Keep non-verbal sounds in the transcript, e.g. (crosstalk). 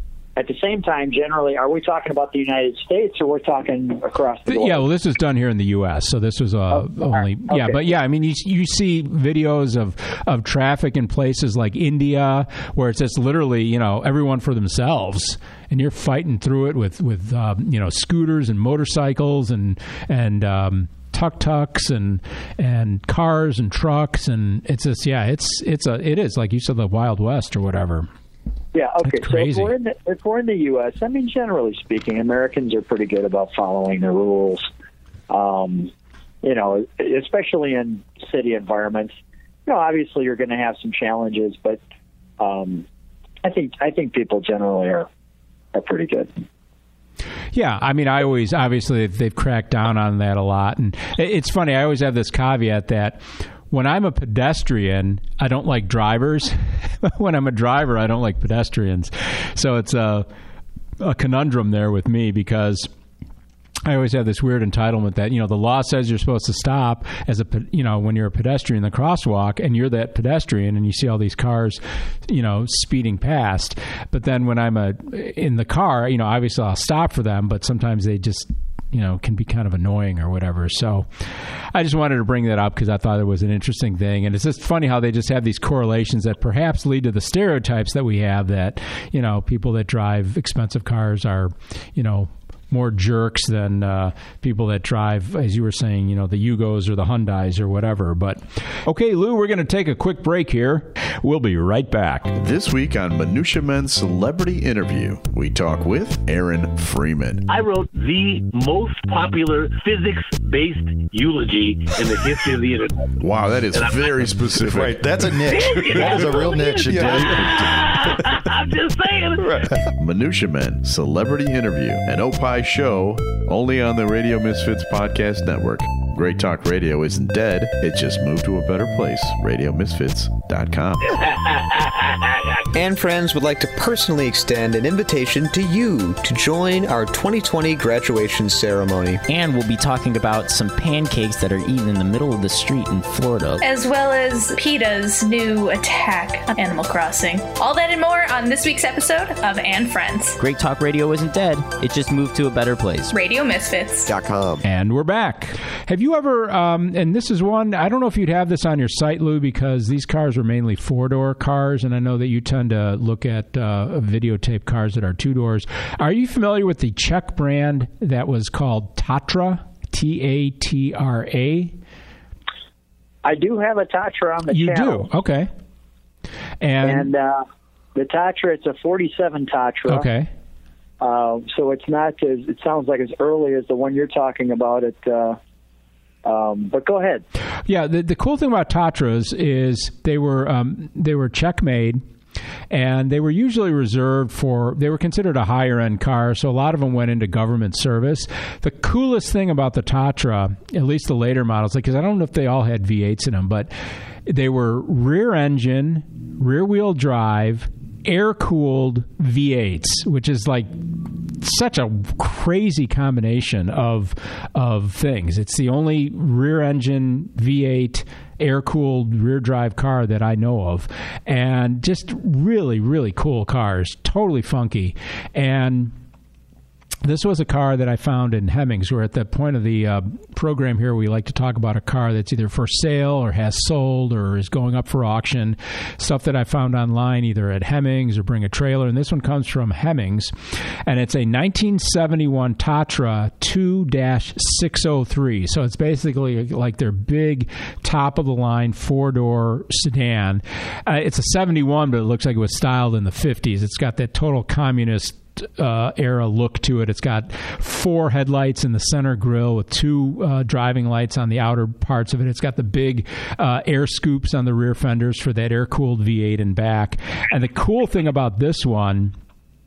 at the same time, generally, are we talking about the United States or we're talking across the world? Yeah, well, this was done here in the U.S., so this was uh, oh, only okay. yeah, but yeah, I mean, you you see videos of of traffic in places like India where it's just literally you know everyone for themselves, and you're fighting through it with with um, you know scooters and motorcycles and and um, tuk tuks and and cars and trucks and it's just yeah it's it's a it is like you said the Wild West or whatever. Yeah. Okay. So if we're in the if we're in the U.S., I mean, generally speaking, Americans are pretty good about following the rules. Um, you know, especially in city environments. You know, obviously you're going to have some challenges, but um, I think I think people generally are are pretty good. Yeah, I mean, I always obviously they've cracked down on that a lot, and it's funny. I always have this caveat that when I'm a pedestrian, I don't like drivers. (laughs) when I'm a driver, I don't like pedestrians. So it's a, a conundrum there with me because I always have this weird entitlement that you know the law says you're supposed to stop as a you know when you're a pedestrian in the crosswalk and you're that pedestrian and you see all these cars you know speeding past but then when I'm a in the car you know obviously I'll stop for them but sometimes they just you know can be kind of annoying or whatever. So I just wanted to bring that up because I thought it was an interesting thing, and it's just funny how they just have these correlations that perhaps lead to the stereotypes that we have that you know people that drive expensive cars are you know more jerks than uh, people that drive, as you were saying, you know, the Yugos or the Hyundais or whatever. But okay, Lou, we're going to take a quick break here. We'll be right back. This week on Minutia Men's Celebrity Interview, we talk with Aaron Freeman. I wrote the most popular physics-based eulogy in the history of the internet. Wow, that is very specific. Right, that's a niche. that is a real niche. (laughs) I'm just saying. Minutia Men Celebrity Interview, an Opie show only on the Radio Misfits Podcast Network. Great Talk Radio isn't dead, it just moved to a better place. RadioMisfits.com. (laughs) And Friends would like to personally extend an invitation to you to join our 2020 graduation ceremony. And we'll be talking about some pancakes that are eaten in the middle of the street in Florida. As well as PETA's new attack on Animal Crossing. All that and more on this week's episode of And Friends. Great Talk Radio isn't dead, it just moved to a better place. RadioMisfits.com. And we're back. Have you ever, um, and this is one, I don't know if you'd have this on your site, Lou, because these cars are mainly four door cars, and I know that you tend to look at uh, videotape cars that are two doors. Are you familiar with the Czech brand that was called Tatra? T A T R A? I do have a Tatra on the You channel. do? Okay. And, And uh, the Tatra, it's a 47 Tatra. okay. Uh, so it's not as, it sounds like as early as the one you're talking about. It, uh, um, but go ahead. Yeah, the, the cool thing about Tatras is they were um, they were Czech made, and they were usually reserved for they were considered a higher end car, so a lot of them went into government service. The coolest thing about the Tatra, at least the later models, because I don't know if they all had V8s in them, but they were rear engine, rear wheel drive, air cooled V8s, which is like such a crazy combination of of things. It's the only rear engine V8 air cooled rear drive car that I know of, and just really really cool cars, totally funky, and. This was a car that I found in Hemmings. We're at the point of the uh, program here. We like to talk about a car that's either for sale or has sold or is going up for auction. Stuff that I found online, either at Hemmings or Bring a Trailer. And this one comes from Hemmings, and it's a 1971 Tatra 2 603. So it's basically like their big top of the line four door sedan. Uh, it's a 71, but it looks like it was styled in the 50s. It's got that total communist uh, era look to it. It's got four headlights in the center grille with two uh, driving lights on the outer parts of it. It's got the big uh, air scoops on the rear fenders for that air cooled V8 and back. And the cool thing about this one